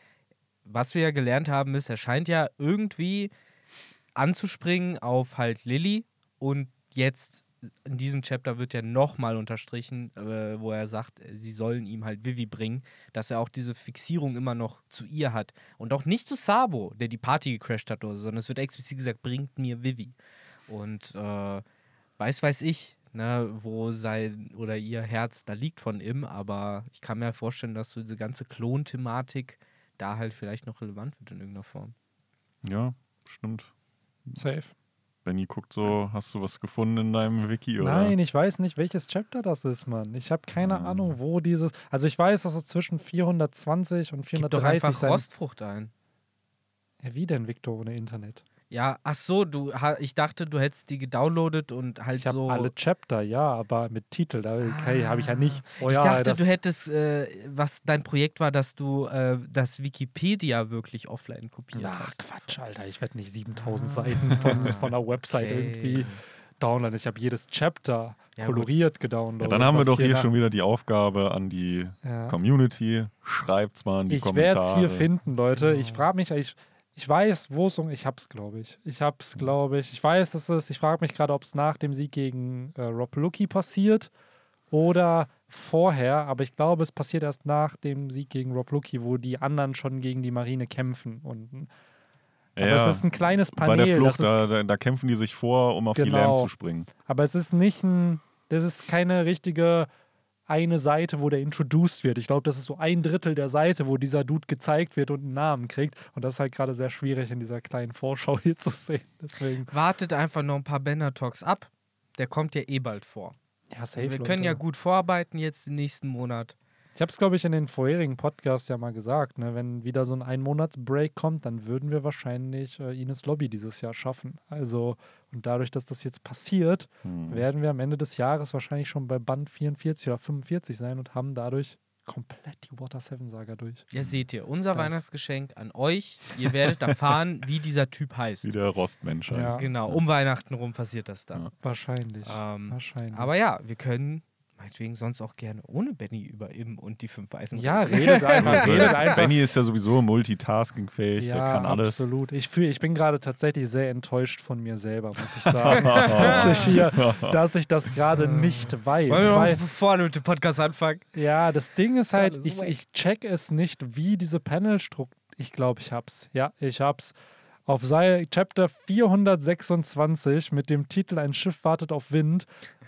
was wir ja gelernt haben, ist, er scheint ja irgendwie anzuspringen auf halt Lilly und jetzt in diesem Chapter wird ja nochmal unterstrichen, äh, wo er sagt, sie sollen ihm halt Vivi bringen, dass er auch diese Fixierung immer noch zu ihr hat. Und auch nicht zu Sabo, der die Party gecrashed hat oder so, sondern es wird explizit gesagt, bringt mir Vivi. Und äh, weiß, weiß ich, ne, wo sein oder ihr Herz da liegt von ihm, aber ich kann mir vorstellen, dass so diese ganze Klon-Thematik da halt vielleicht noch relevant wird in irgendeiner Form. Ja, stimmt. Safe. Benny guckt so, hast du was gefunden in deinem Wiki? Oder? Nein, ich weiß nicht, welches Chapter das ist, Mann. Ich habe keine Ah. Ahnung, wo dieses. Also ich weiß, dass es zwischen 420 und Gib doch 430 einfach sein. Rostfrucht ein. Ja, wie denn, Victor, ohne Internet? Ja, ach so, du, ich dachte, du hättest die gedownloadet und halt Ich habe so. alle Chapter, ja, aber mit Titel, da okay, habe ich ja nicht. Oh ich ja, dachte, das, du hättest, äh, was dein Projekt war, dass du äh, das Wikipedia wirklich offline kopiert Ach, hast. Quatsch, Alter. Ich werde nicht 7000 Seiten von, von einer Website Okay. irgendwie downloaden. Ich habe jedes Chapter Ja, koloriert Ja, gedownloadet. dann haben wir doch hier nach- schon wieder die Aufgabe an die Ja. Community. Schreibt's mal in die Ich Kommentare. werde es hier finden, Leute. Ich frage mich, ich, ich weiß, wo es um. Ich hab's, glaube ich. Ich hab's, glaube ich. Ich weiß, dass es. Ich frage mich gerade, ob es nach dem Sieg gegen äh, Rob Lucky passiert oder vorher. Aber ich glaube, es passiert erst nach dem Sieg gegen Rob Lucky, wo die anderen schon gegen die Marine kämpfen. Und, aber Ja, es ist ein kleines bei Panel. der das Flucht, da, da, da kämpfen die sich vor, um auf die Genau. Lamb zu springen. Aber es ist nicht ein, das ist keine richtige eine Seite, wo der introduced wird. Ich glaube, das ist so ein Drittel der Seite, wo dieser Dude gezeigt wird und einen Namen kriegt. Und das ist halt gerade sehr schwierig in dieser kleinen Vorschau hier zu sehen. Deswegen. Wartet einfach noch ein paar Banner-Talks ab. Der kommt ja eh bald vor. Ja, safe. Wir Leute. können ja gut vorarbeiten jetzt den nächsten Monat. Ich habe es, glaube ich, in den vorherigen Podcasts ja mal gesagt. Ne? Wenn wieder so ein Ein-Monats-Break kommt, dann würden wir wahrscheinlich äh, Ines Lobby dieses Jahr schaffen. Also, und dadurch, dass das jetzt passiert, Hm. werden wir am Ende des Jahres wahrscheinlich schon bei Band 44 oder 45 sein und haben dadurch komplett die Water 7 Saga durch. Ja, seht ihr, unser Das- Weihnachtsgeschenk an euch. Ihr werdet erfahren, wie dieser Typ heißt. Wie der Rostmensch Ja. heißt. Genau, um Weihnachten rum passiert das dann. Ja. Wahrscheinlich. Ähm, Wahrscheinlich. aber ja, wir können meinetwegen sonst auch gerne ohne Benny über Im und die fünf Weißen ja, redet einfach, redet einfach. Benny ist ja sowieso multitaskingfähig, der kann alles. absolut. Ich, fühl, ich bin gerade tatsächlich sehr enttäuscht von mir selber, muss ich sagen. dass, ich hier, dass ich das gerade nicht weiß. Wollen wir Weil, noch vorne mit dem Podcast anfangen? ja, das Ding ist halt, ich, ich check es nicht, wie diese Panelstruktur. Ich glaube, ich hab's. Ja, ich hab's. Auf Sei Chapter 426 mit dem Titel Ein Schiff wartet auf Wind,